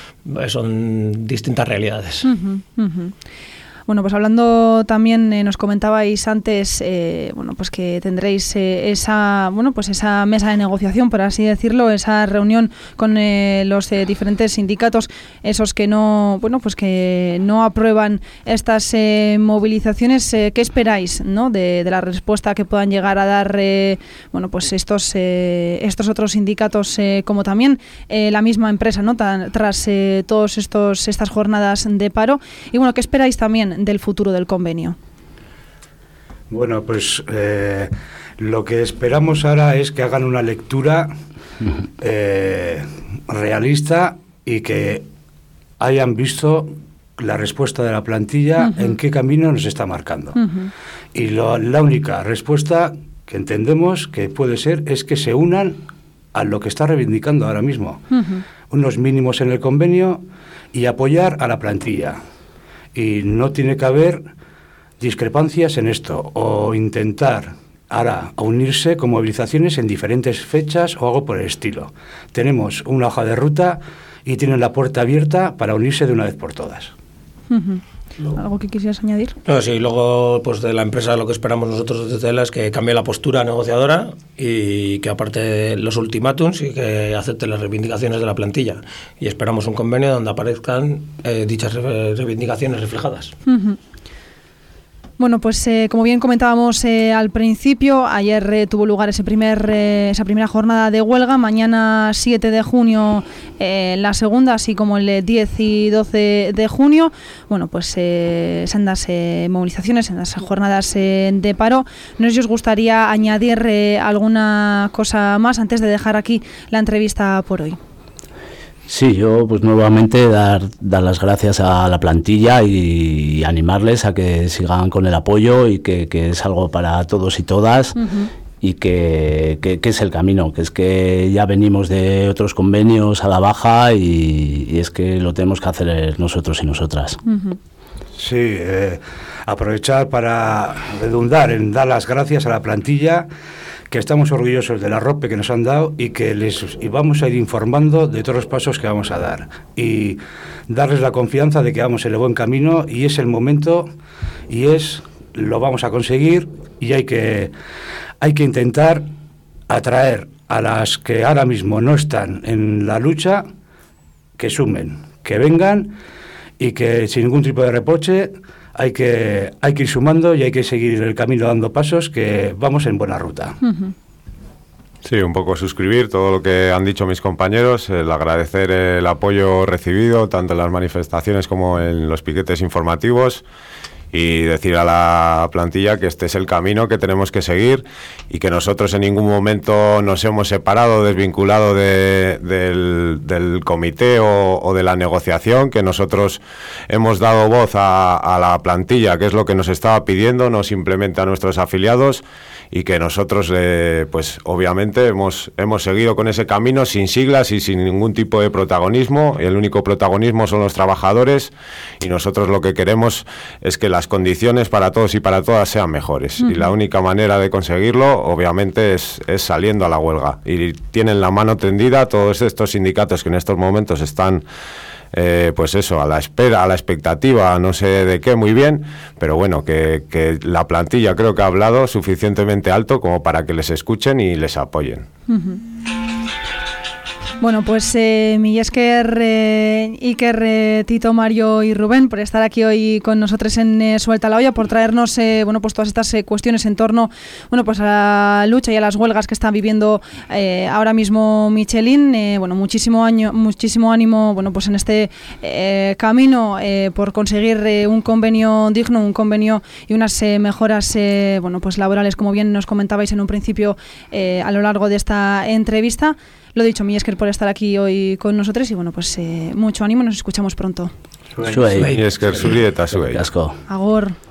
son distintas realidades. Uh -huh. Bueno, pues hablando también, eh, nos comentabais antes, eh, bueno, pues que tendréis eh, esa, bueno, pues esa mesa de negociación, por así decirlo, esa reunión con eh, los diferentes sindicatos, esos que no, bueno, pues que no aprueban estas movilizaciones. ¿Qué esperáis, no, de, la respuesta que puedan llegar a dar, bueno, pues estos, estos otros sindicatos, como también la misma empresa, no, tras todos estos estas jornadas de paro? Y bueno, ¿qué esperáis también del futuro del convenio? Bueno, pues eh, lo que esperamos ahora es que hagan una lectura eh, realista y que hayan visto la respuesta de la plantilla uh -huh. en qué camino nos está marcando. Uh -huh. Y lo, la única respuesta que entendemos que puede ser es que se unan a lo que está reivindicando ahora mismo. Unos mínimos en el convenio y apoyar a la plantilla. Y no tiene que haber discrepancias en esto o intentar ahora unirse con movilizaciones en diferentes fechas o algo por el estilo. Tenemos una hoja de ruta y tienen la puerta abierta para unirse de una vez por todas. ¿Algo que quisieras añadir? No, sí, luego pues de la empresa lo que esperamos nosotros desde TELA es que cambie la postura negociadora y que aparte los ultimátums y que acepte las reivindicaciones de la plantilla. Y esperamos un convenio donde aparezcan eh, dichas reivindicaciones reflejadas. Bueno, pues eh, como bien comentábamos eh, al principio, ayer eh, tuvo lugar ese primer, esa primera jornada de huelga, mañana 7 de junio la segunda, así como el 10 y 12 de junio. Bueno, pues sendas movilizaciones, sendas jornadas de paro. No sé si os gustaría añadir alguna cosa más antes de dejar aquí la entrevista por hoy. Sí, yo pues nuevamente dar, dar las gracias a la plantilla y, animarles a que sigan con el apoyo y que, es algo para todos y todas y que, es el camino, que es que ya venimos de otros convenios a la baja y, es que lo tenemos que hacer nosotros y nosotras. Sí, eh, aprovechar para redundar en dar las gracias a la plantilla que estamos orgullosos de la ropa que nos han dado y que les y vamos a ir informando de todos los pasos que vamos a dar. Y darles la confianza de que vamos en el buen camino y es el momento y es lo vamos a conseguir y hay que hay que intentar atraer a las que ahora mismo no están en la lucha que sumen, que vengan y que sin ningún tipo de reproche hay que, hay que ir sumando y hay que seguir el camino dando pasos que vamos en buena ruta. Sí, un poco suscribir todo lo que han dicho mis compañeros, el agradecer el apoyo recibido tanto en las manifestaciones como en los piquetes informativos y decir a la plantilla que este es el camino que tenemos que seguir y que nosotros en ningún momento nos hemos separado, desvinculado del, comité o, de la negociación, que nosotros hemos dado voz a, la plantilla, que es lo que nos estaba pidiendo, no simplemente a nuestros afiliados y que nosotros, eh, pues obviamente, hemos, hemos seguido con ese camino sin siglas y sin ningún tipo de protagonismo. El único protagonismo son los trabajadores y nosotros lo que queremos es que las condiciones para todos y para todas sean mejores. Y la única manera de conseguirlo, obviamente, es, es saliendo a la huelga. Y tienen la mano tendida todos estos sindicatos que en estos momentos están eh, pues eso, a la espera, a la expectativa, no sé de qué muy bien, pero bueno, que, que la plantilla creo que ha hablado suficientemente alto como para que les escuchen y les apoyen. Bueno, pues eh, eh, Iker, eh, Tito, Mario y Rubén por estar aquí hoy con nosotros en eh, Suelta la Olla, por traernos bueno, pues todas estas cuestiones en torno bueno, pues a la lucha y a las huelgas que están viviendo ahora mismo Michelin. bueno, muchísimo, año, muchísimo ánimo bueno, pues en este camino por conseguir un convenio digno, un convenio y unas mejoras bueno, pues laborales, como bien nos comentabais en un principio a lo largo de esta entrevista. Lo dicho, Miesker por estar aquí hoy con nosotros y bueno, pues eh, mucho ánimo, nos escuchamos pronto. Miesker, Agor.